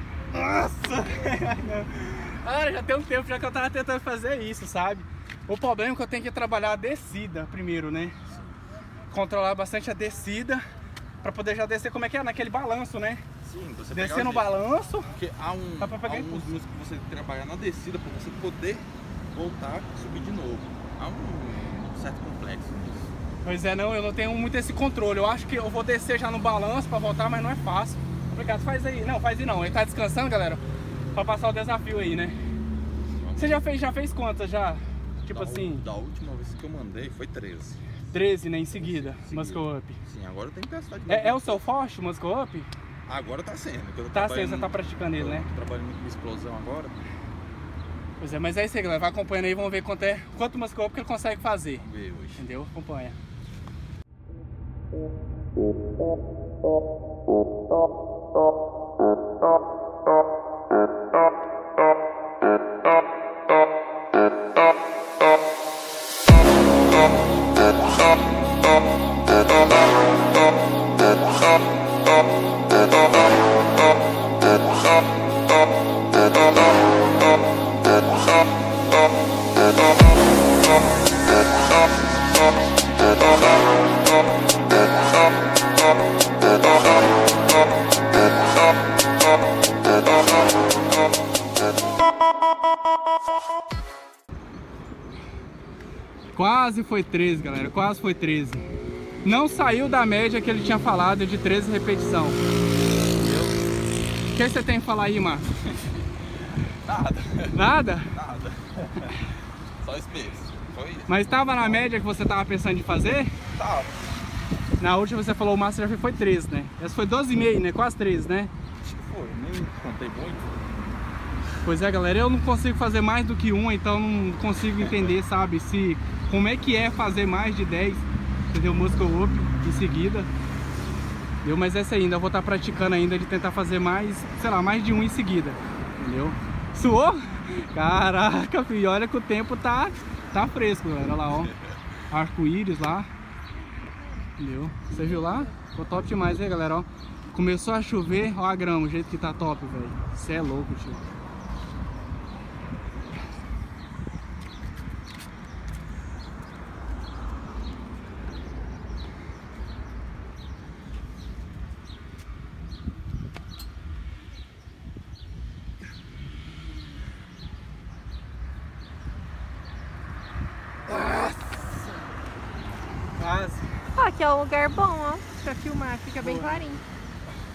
Nossa! Cara, já tem um tempo já que eu tava tentando fazer isso, sabe? O problema é que eu tenho que trabalhar a descida primeiro, né? Controlar bastante a descida pra poder já descer como é que é, naquele balanço, né? Sim, você Descer no balanço. Porque há, um, há uns impulso. músicos que você tem que trabalhar na descida pra você poder voltar e subir de novo. Há um certo complexo nisso. Pois é, não, eu não tenho muito esse controle. Eu acho que eu vou descer já no balanço pra voltar, mas não é fácil. Obrigado, faz aí. Não, faz aí não. Ele tá descansando, galera, pra passar o desafio aí, né? Você já fez, já fez quantas já? Tipo da, assim, Da última vez que eu mandei foi 13. 13, né, em seguida, Seguida. Muscle Up. Sim, agora eu tenho que testar de novo. É, é o seu forte, Muscle Up? Agora tá sendo. eu Tá sendo, você tá praticando ele, né? trabalhando com explosão agora. Pois é, mas é isso aí, galera. Vai acompanhando aí, vamos ver quanto, é, quanto Muscle Up que ele consegue fazer. Vamos ver hoje. Entendeu? Acompanha. Quase foi 13, galera. Quase foi 13. Não saiu da média que ele tinha falado de 13 repetição. O que você tem que falar aí, Marcos? Nada, Nada? nada. Só space. Foi isso. Mas estava na média que você estava pensando de fazer? Tá. Na última você falou o máximo já foi 13, né? Essa foi 12,5, né? Quase 13, né? Acho que foi. Nem contei muito. Pois é, galera, eu não consigo fazer mais do que um, então não consigo entender, sabe, se como é que é fazer mais de 10, entendeu? Muscle up em seguida. Entendeu? Mas essa ainda, eu vou estar praticando ainda de tentar fazer mais, sei lá, mais de um em seguida. Entendeu? Suou? Caraca, filho, olha que o tempo tá, tá fresco, galera. Olha lá, ó. Arco-íris lá. Entendeu? Você viu lá? Ficou top demais, hein, galera, ó. Começou a chover, ó a grama, o jeito que tá top, velho. Você é louco, tio. Quase. Ó, aqui é um lugar bom, ó, pra filmar, fica bem clarinho.